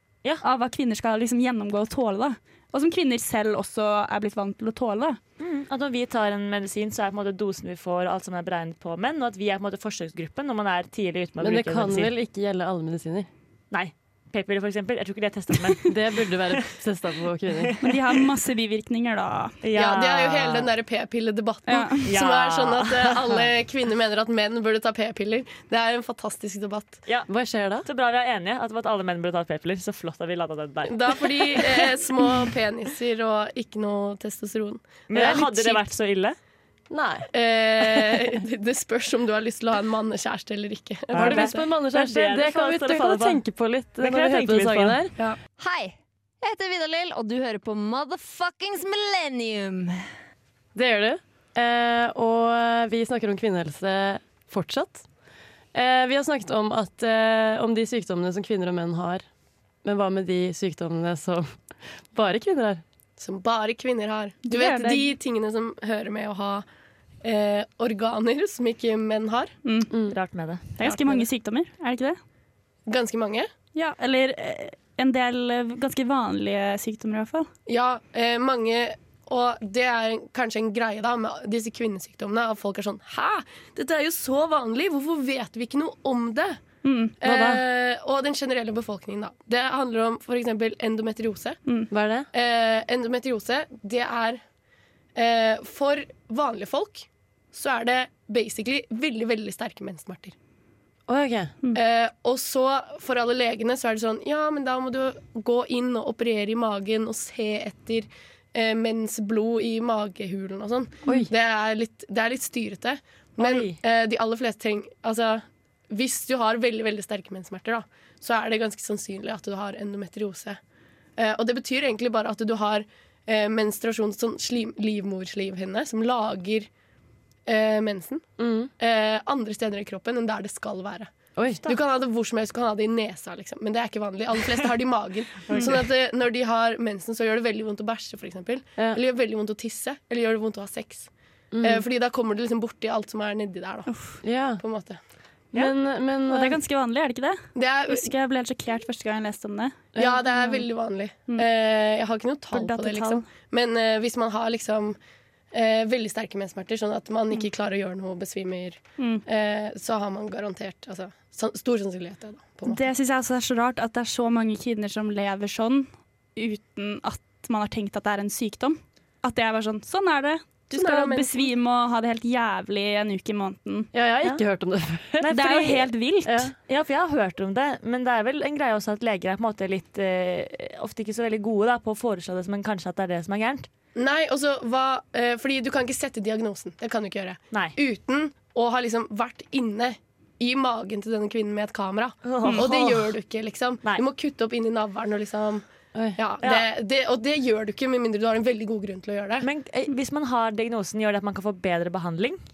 Ja. Av hva kvinner skal liksom gjennomgå og tåle, da. Og som kvinner selv også er blitt vant til å tåle. da. At når vi tar en medisin, så er på en måte dosen vi får, alt som er beregnet på menn, og at vi er på en måte forsøksgruppen når man er tidlig ute med å Men det bruke kan medisin. vel ikke gjelde alle medisiner? Nei. P-piller, for eksempel. Jeg tror ikke det er testa på menn. Det burde være testa på kvinner. Men de har masse bivirkninger, da. Ja, det er jo hele den der p-pilledebatten Ja. som Ja. er sånn at eh, alle kvinner mener at menn burde ta p-piller. Det er en fantastisk debatt. Hva skjer da? Så bra vi er enige at, om at alle menn burde tatt p-piller. Så flott at vi landa den der. Da fordi eh, små peniser og ikke noe testosteron. Men det er litt hadde det kjipt. vært så ille? Nei. Eh, det, det spørs om du har lyst til å ha en mannekjæreste eller ikke. Har Har du lyst på en mannekjæreste? Det er det Det det kan vi skal det kan falle du på. tenke på litt kan når vi jeg hører tenke på den litt sangen på. her. Hei, jeg heter Vidar Lill, og du hører på Motherfuckings Millennium. Det gjør du. Eh, og vi snakker om kvinnehelse fortsatt. Eh, vi har snakket om, at, eh, om de sykdommene som kvinner og menn har. Men hva med de sykdommene som bare kvinner har? Som bare kvinner har. Du Det er vet det. de tingene som hører med å ha eh, organer som ikke menn har. Mm. Rart med det. Det er ganske mange sykdommer, er det ikke det? Ganske mange. Ja, Eller eh, en del eh, ganske vanlige sykdommer, i hvert fall. Ja, eh, mange Og det er kanskje en greie da med disse kvinnesykdommene. At folk er sånn Hæ? Dette er jo så vanlig! Hvorfor vet vi ikke noe om det? Mm, Hva da? Eh, og den generelle befolkningen, da. Det handler om f.eks. endometriose. Hva er det? Eh, endometriose, det er eh, For vanlige folk så er det basically veldig, veldig sterke menssmerter. Å, ok. Mm. Eh, og så, for alle legene, så er det sånn Ja, men da må du gå inn og operere i magen og se etter eh, mensblod i magehulen og sånn. Oi. Det, er litt- det er litt styrete. Men Oi. eh, de aller fleste trenger Altså, hvis du har veldig, veldig sterke menssmerter, da, så er det ganske sannsynlig at du har endometriose. Eh, og det betyr egentlig bare at du har eh, menstruasjons sånn slim, livmorslimhinne som lager eh, mensen Mm. eh, andre steder i kroppen enn der det skal være. Oi. Du kan ha det hvor som helst, du kan ha det i nesa, liksom. men det er ikke vanlig. Aller fleste har det i magen. Sånn at eh, når de har mensen, så gjør det veldig vondt å bæsje, f.eks. eksempel Ja. Eller gjør veldig vondt å tisse. Eller gjør det vondt å ha sex. Eh, fordi da kommer du liksom borti alt som er nedi der, da. Ja. På en måte. Men, men Og det er ganske vanlig, er det ikke det? Det er, Jeg husker jeg ble helt sjokkert første gang jeg leste om det. ja, det er veldig vanlig. Eh, jeg har ikke noe tall Burde hatt på det, et liksom. Men eh, hvis man har liksom eh, veldig sterke menssmerter, sånn at man ikke klarer å gjøre noe, besvimer, Mm. eh, så har man garantert altså, san- stor sannsynlighet til det, da. På en måte. Det syns jeg også er så rart, at det er så mange kvinner som lever sånn uten at man har tenkt at det er en sykdom. At det er bare sånn Sånn er det. Du Sånn er skal det, men- besvime og ha det helt jævlig en uke i måneden. ja, jeg har ikke hørt om det før. Nei, Det er jo fordi- helt vilt. Ja. Ja, for jeg har hørt om det, men det er vel en greie også at leger er på en måte litt eh, ofte ikke så veldig gode da, på å foreslå det, men kanskje at det er det som er gærent. Nei, også hva eh, Fordi du kan ikke sette diagnosen. Det kan du ikke gjøre. Nei. Uten å ha liksom vært inne i magen til denne kvinnen med et kamera. Åh. Og det gjør du ikke, liksom. Nei. Du må kutte opp inn i navlen og liksom Oi. ja, det, det, Og det gjør du ikke med mindre du har en veldig god grunn til å gjøre det. Men eh, hvis man har diagnosen, gjør det at man kan få bedre behandling?